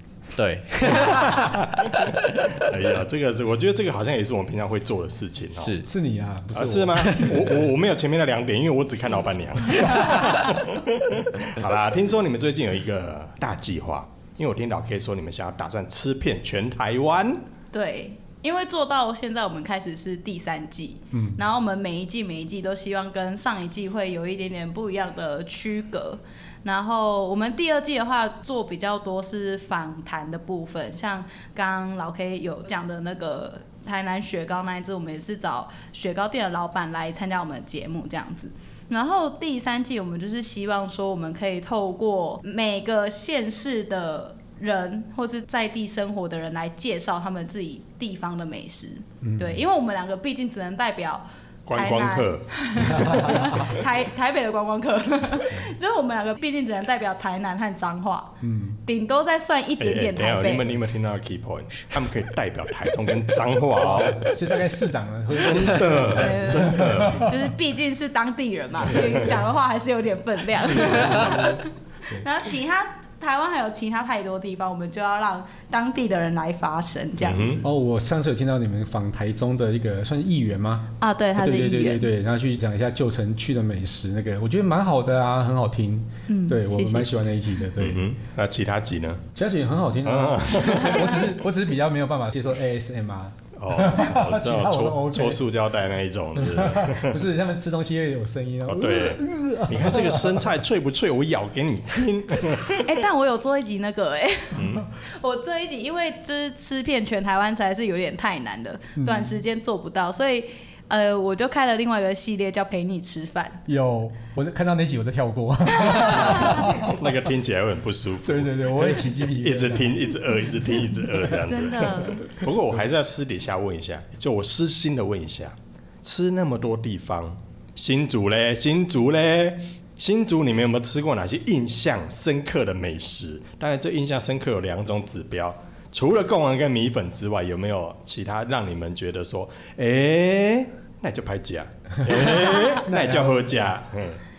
对，哎呀，这个是我觉得这个好像也是我们平常会做的事情哦。是是你啊，不是啊，我。是吗？我我我没有前面那两点，因为我只看老板娘。 好啦，听说你们最近有一个大计划，因为我听老 K 说你们想要打算吃遍全台湾。对，因为做到现在，我们开始是第三季，嗯，然后我们每一季每一季都希望跟上一季会有一点点不一样的区隔。然后我们第二季的话，做比较多是访谈的部分，像刚刚老 K 有讲的那个台南雪糕那一支，我们也是找雪糕店的老板来参加我们的节目这样子。然后第三季我们就是希望说，我们可以透过每个县市的人或是在地生活的人来介绍他们自己地方的美食。对，因为我们两个毕竟只能代表嗯观光客， 台台北的观光客， 就是我们两个毕竟只能代表台南和彰化，嗯，顶多再算一哎点哎点等一下台哦，你们北。你们听到的 key point，他们可以代表台中跟彰化哦。是大概市长了，或者是对对对，就是毕竟是当地 人嘛，所以讲的话还是有点分量。 然后其他台湾还有其他太多地方，我们就要让当地的人来发声这样嗯子、哦，我上次有听到你们访台中的一个算是议员吗？啊。对，他是对对议对对员。对，然后去讲一下旧城区的美食，那个我觉得蛮好的啊，很好听，嗯对我谢谢蛮喜欢那一集的，对嗯，哼，那其他集呢？其他集也很好听啊， 我只是我只是比较没有办法接受 ASM 啊，哦，我知 其道他我都搓 OK 搓塑胶带那一种，是不是？不是他们吃东西也有声音哦哦，， 对，你看这个生菜脆不脆？我咬给你听。哎、但我有做一集那个哎、嗯 我做一集，因为就是吃遍全台湾实在是有点太难了，短时间做不到，所以呃，我就开了另外一个系列叫陪你吃饭。有我看到那集我都跳过， 那个听起来会很不舒服。对对对，我也起鸡皮一直疙瘩，听，一直饿，一直听，一直饿这样真子。的，不过我还是要私底下问一下，就我私心的问一下，吃那么多地方，新竹嘞，新竹嘞，新竹你们有没有吃过哪些印象深刻的美食？当然，这印象深刻有两种指标，除了贡丸跟米粉之外，有没有其他让你们觉得说，哎、那你就拍假，哎、 那你就喝假，嗯，